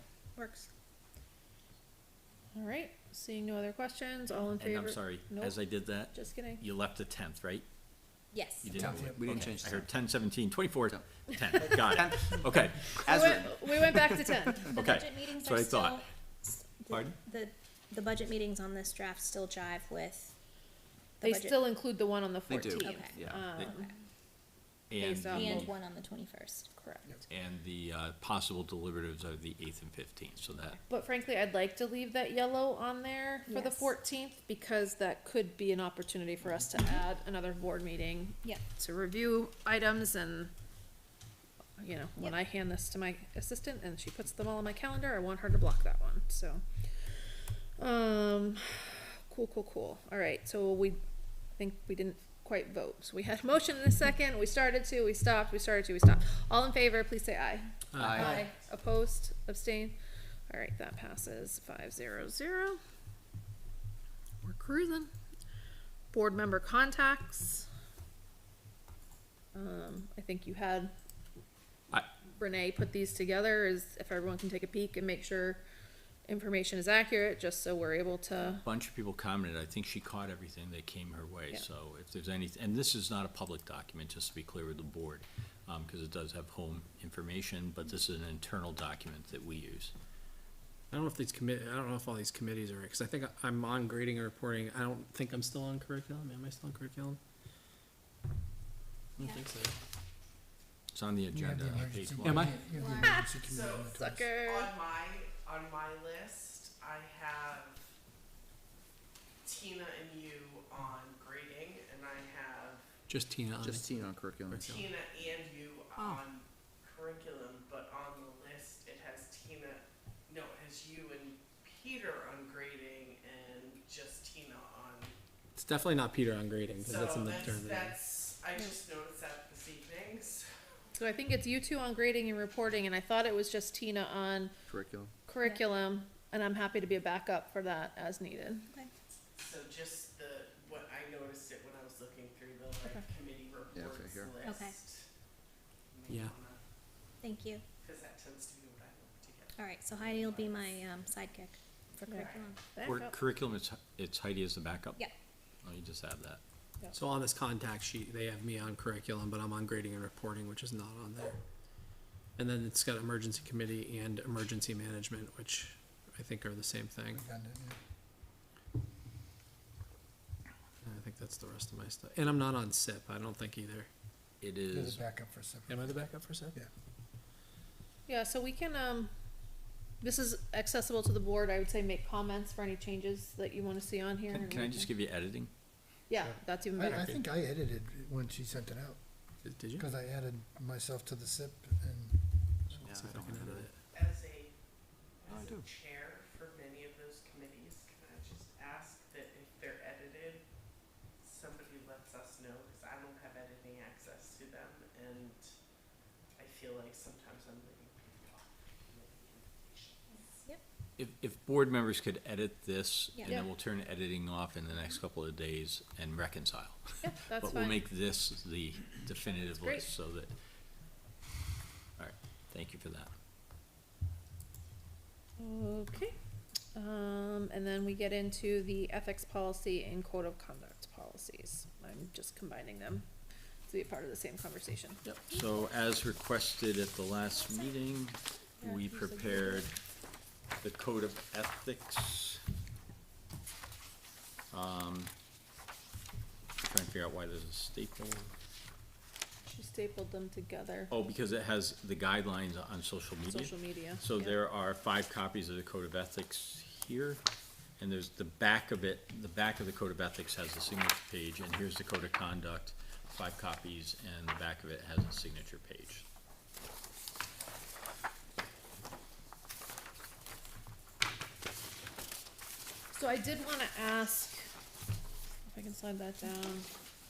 works. All right, seeing no other questions, all in favor? And I'm sorry, as I Nope, did that, just kidding. you left the tenth, right? Yes. You didn't Tenth, move yeah, it. we didn't Okay. change the I heard ten, seventeen, twenty-four, Tenth. ten, got it. Okay, We As went, written. we went back to ten. The Okay, budget meetings that's what are I still. thought. s- the- Pardon? The, the budget meetings on this draft still jive with. the They budget- still include the one on the They do, fourteenth. Okay. yeah. Um, Okay. And, Based on the- And one on the twenty-first. correct. and the uh, possible deliberatives are the eighth and fifteenth, so that But frankly, I'd like to leave that yellow on there for the Yes. fourteenth, because that could be an opportunity for us Mm-hmm. to add another board meeting Yep. to review items and, you know, when Yep. I hand this to my assistant and she puts them all on my calendar, I want her to block that one, so. Um, cool, cool, cool. All right, so we, I think we didn't quite vote. So we had a motion in a second, we started to, we stopped, we started to, we stopped. All in favor, please say aye. Aye. Opposed, abstain. All right, that passes five zero zero. We're cruising. Board member contacts. Um, I think you had I- Renee put these together, is if everyone can take a peek and make sure information is accurate, just so we're able to, bunch of people commented, I think she caught everything that came her way, Yeah. so if there's any, and this is not a public document, just to be clear with the board, um, cause it does have home information, but this is an internal document that we use. I don't know if these commit. I don't know if all these committees are because I think I- I'm on grading and reporting. I don't think I'm still on curriculum. Am I still on curriculum? I don't think so. It's on the agenda, on page one. Am I? Yeah, Warrant. sucker. On my, on my list, I have Tina and you on grading, and I have Just Tina. On Just it. seeing on curriculum. Tina and you on curriculum, but on the list, it has Tina, no, it has you and Peter on grading and just Tina on It's definitely not Peter on grading because So that's in the that's, term. that's, I just noticed that this evening, so so I think it's you two on grading and reporting, and I thought it was just Tina on Curriculum. curriculum, and I'm happy to be a backup for that as needed. Okay. So just the, what I noticed it when I was looking through the like committee Yeah, reports it's right list. here. Okay. May Yeah. wanna- Thank you. Cause that tends to be what I look to get. All right, so Heidi will be my, um, sidekick for Okay. curriculum. Or Backup. curriculum, it's, it's Heidi as the backup? Yep. Oh, you just have that. So on this contact sheet, they have me on curriculum, but I'm on grading and reporting, which is not on there. And then it's got emergency committee and emergency management, which I think are the same thing. And I think that's the rest of my stuff. And I'm not on SIP. I don't think either. It You're the is, backup for seven. Am I the backup for SIP? Yeah. Yeah, so we can, um, this is accessible to the board, I would say make comments for any changes that you wanna see on here. can, and can I we just can- give you editing? Yeah, that's even I, I better, think I edited it when she sent it out, Did- Did you? because I added myself to the SIP and Let's see if I can edit it. As a, Oh, I as a do. chair for many of those committees, can I just ask that if they're edited, somebody lets us know, cause I don't have editing access to them, and I feel like sometimes I'm leaving people off committee invitations. If, if board members could edit this, and Yeah. then we'll turn editing off in the next couple of days and reconcile. yeah, that's But we'll fine, make this the definitive great. list so that, all right, thank you for that. okay. Um, and then we get into the ethics policy and code of conduct policies, I'm just combining them to be part of the same conversation. Yep, so as requested at the last meeting, we Yeah, who's the- prepared the code of ethics. Um, Trying to figure out why there's a staple. She stapled them together, Oh, because it has the guidelines on social media. social media. So yeah. there are five copies of the Code of Ethics here, and there's the back of it, the back of the Code of Ethics has a signature page, and here's the Code of Conduct, five copies, and the back of it has a signature page. So I did wanna ask, if I can slide that down,